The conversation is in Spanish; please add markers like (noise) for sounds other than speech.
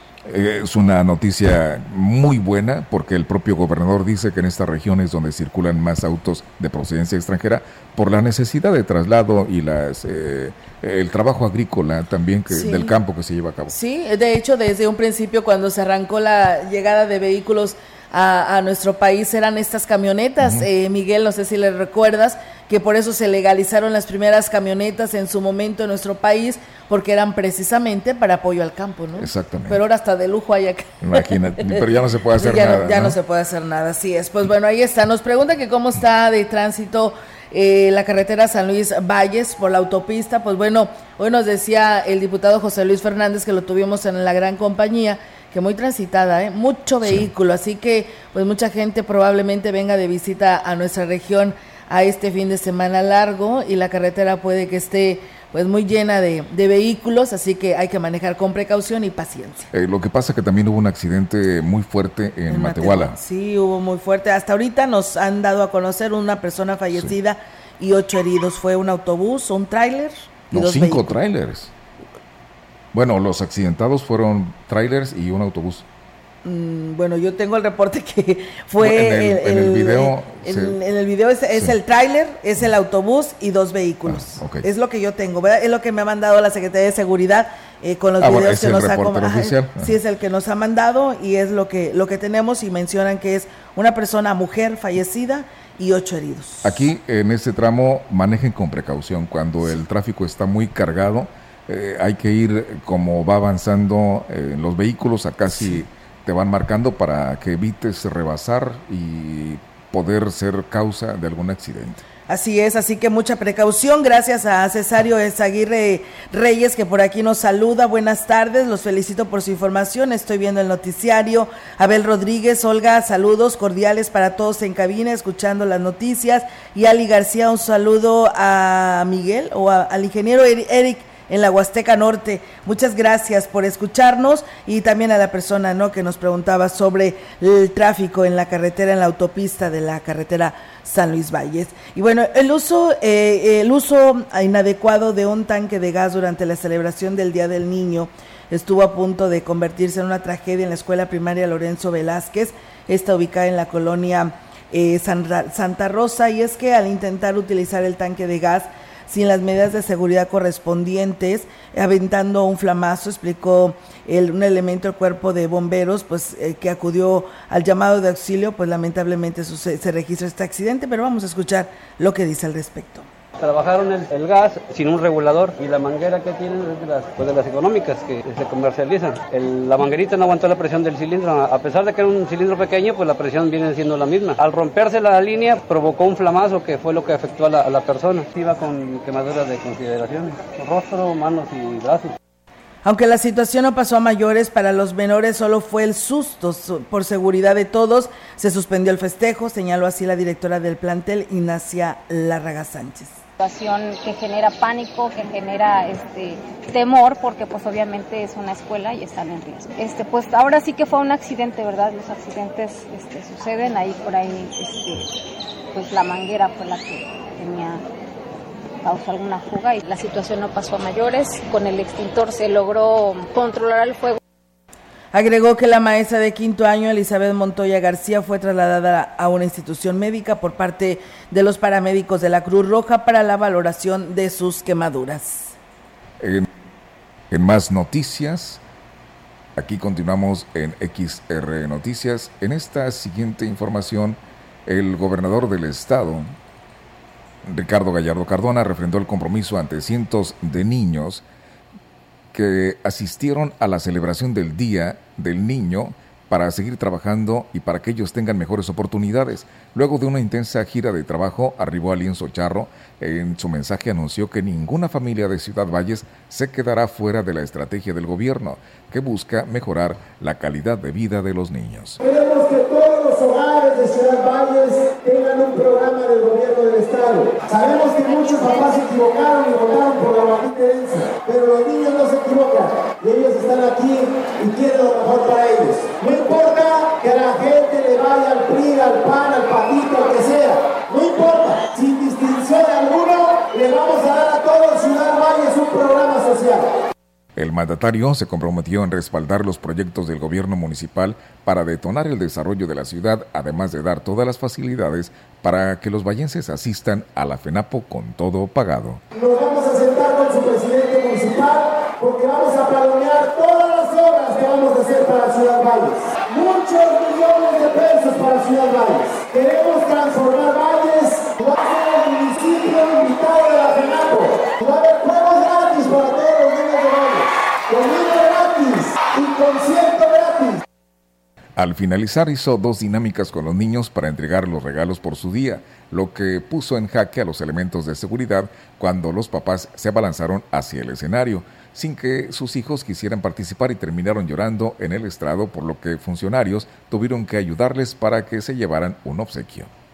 Eh, es una noticia muy buena porque el propio gobernador dice que en esta región es donde circulan más autos de procedencia extranjera por la necesidad de traslado y las eh, el trabajo agrícola también que, del campo que se lleva a cabo. Sí, de hecho desde un principio cuando se arrancó la llegada de vehículos a, nuestro país eran estas camionetas. eh, Miguel, no sé si le recuerdas, que por eso se legalizaron las primeras camionetas en su momento en nuestro país, porque eran precisamente para apoyo al campo, ¿no? Exactamente. Pero ahora hasta de lujo hay acá. Imagínate, pero ya no se puede hacer (laughs) nada. ya ¿no? se puede hacer nada, así es. Pues bueno, ahí está. Nos pregunta que cómo está de tránsito eh, la carretera San Luis Valles por la autopista. Pues bueno, hoy nos decía el diputado José Luis Fernández que lo tuvimos en la gran compañía que muy transitada, ¿eh? mucho vehículo, así que pues mucha gente probablemente venga de visita a nuestra región a este fin de semana largo y la carretera puede que esté pues muy llena de, vehículos, así que hay que manejar con precaución y paciencia. Eh, lo que pasa es que también hubo un accidente muy fuerte en, Matehuala. Sí, hubo muy fuerte. Hasta ahorita nos han dado a conocer una persona fallecida y ocho heridos. Fue un autobús, un tráiler. No, cinco trailers. Bueno, los accidentados fueron trailers y un autobús. Mm, bueno, yo tengo el reporte que (laughs) fue en el, video. En, el video es, el tráiler, es el autobús y dos vehículos. Ah, es lo que yo tengo, ¿verdad? Es lo que me ha mandado la Secretaría de Seguridad eh, con los ah, videos que nos ha oficial. Sí, es el que nos ha mandado y es lo que lo que tenemos y mencionan que es una persona mujer fallecida y ocho heridos. Aquí en este tramo manejen con precaución cuando el tráfico está muy cargado eh, hay que ir como va avanzando eh, los vehículos, acá sí te van marcando para que evites rebasar y poder ser causa de algún accidente. Así es, así que mucha precaución. Gracias a Cesario Esaguirre Reyes que por aquí nos saluda. Buenas tardes, los felicito por su información. Estoy viendo el noticiario. Abel Rodríguez, Olga, saludos cordiales para todos en cabina, escuchando las noticias. Y Ali García, un saludo a Miguel o al ingeniero Eric en la Huasteca Norte. Muchas gracias por escucharnos y también a la persona ¿no? que nos preguntaba sobre el tráfico en la carretera, en la autopista de la carretera San Luis Valles. Y bueno, el uso, eh, el uso inadecuado de un tanque de gas durante la celebración del Día del Niño estuvo a punto de convertirse en una tragedia en la escuela primaria Lorenzo Velázquez, está ubicada en la colonia eh, Santa Rosa, y es que al intentar utilizar el tanque de gas, sin las medidas de seguridad correspondientes, aventando un flamazo, explicó el, un elemento del cuerpo de bomberos, pues eh, que acudió al llamado de auxilio, pues lamentablemente se registra este accidente, pero vamos a escuchar lo que dice al respecto. Trabajaron el, gas sin un regulador y la manguera que tienen es de las, pues de las económicas que se comercializan. la manguerita no aguantó la presión del cilindro, a pesar de que era un cilindro pequeño, pues la presión viene siendo la misma. Al romperse la línea provocó un flamazo que fue lo que afectó a la, a la persona. Iba con quemaduras de consideración, rostro, manos y brazos. Aunque la situación no pasó a mayores, para los menores solo fue el susto. Por seguridad de todos, se suspendió el festejo, señaló así la directora del plantel, Ignacia Larraga Sánchez que genera pánico, que genera este temor, porque pues obviamente es una escuela y están en riesgo. Este, pues ahora sí que fue un accidente, ¿verdad? Los accidentes este, suceden, ahí por ahí este, pues la manguera fue la que tenía causó alguna fuga y la situación no pasó a mayores. Con el extintor se logró controlar el fuego. Agregó que la maestra de quinto año, Elizabeth Montoya García, fue trasladada a una institución médica por parte de los paramédicos de la Cruz Roja para la valoración de sus quemaduras. En, más noticias, aquí continuamos en XR Noticias. En esta siguiente información, el gobernador del estado, Ricardo Gallardo Cardona, refrendó el compromiso ante cientos de niños que asistieron a la celebración del Día del Niño para seguir trabajando y para que ellos tengan mejores oportunidades. Luego de una intensa gira de trabajo, arribó a Lienzo Charro. En su mensaje anunció que ninguna familia de Ciudad Valles se quedará fuera de la estrategia del gobierno, que busca mejorar la calidad de vida de los niños. Queremos que todos los hogares de Ciudad Valles tengan un programa del gobierno Sabemos que muchos papás se equivocaron y votaron por la bajita pero los niños no se equivocan y ellos están aquí y quieren lo mejor para ellos. No importa que la gente le vaya al PRI, al PAN, al patito, al que sea. No importa, sin distinción alguno, le vamos a dar a todos Ciudad Valles un programa. El mandatario se comprometió en respaldar los proyectos del gobierno municipal para detonar el desarrollo de la ciudad, además de dar todas las facilidades para que los vallenses asistan a la FENAPO con todo pagado. Nos vamos a sentar con su presidente municipal porque vamos a palomear todas las obras que vamos a hacer para Ciudad Valles. Muchos millones de pesos para Ciudad Valles. Queremos transformar Valles, Gratis y concierto gratis. Al finalizar hizo dos dinámicas con los niños para entregar los regalos por su día, lo que puso en jaque a los elementos de seguridad cuando los papás se abalanzaron hacia el escenario, sin que sus hijos quisieran participar y terminaron llorando en el estrado, por lo que funcionarios tuvieron que ayudarles para que se llevaran un obsequio.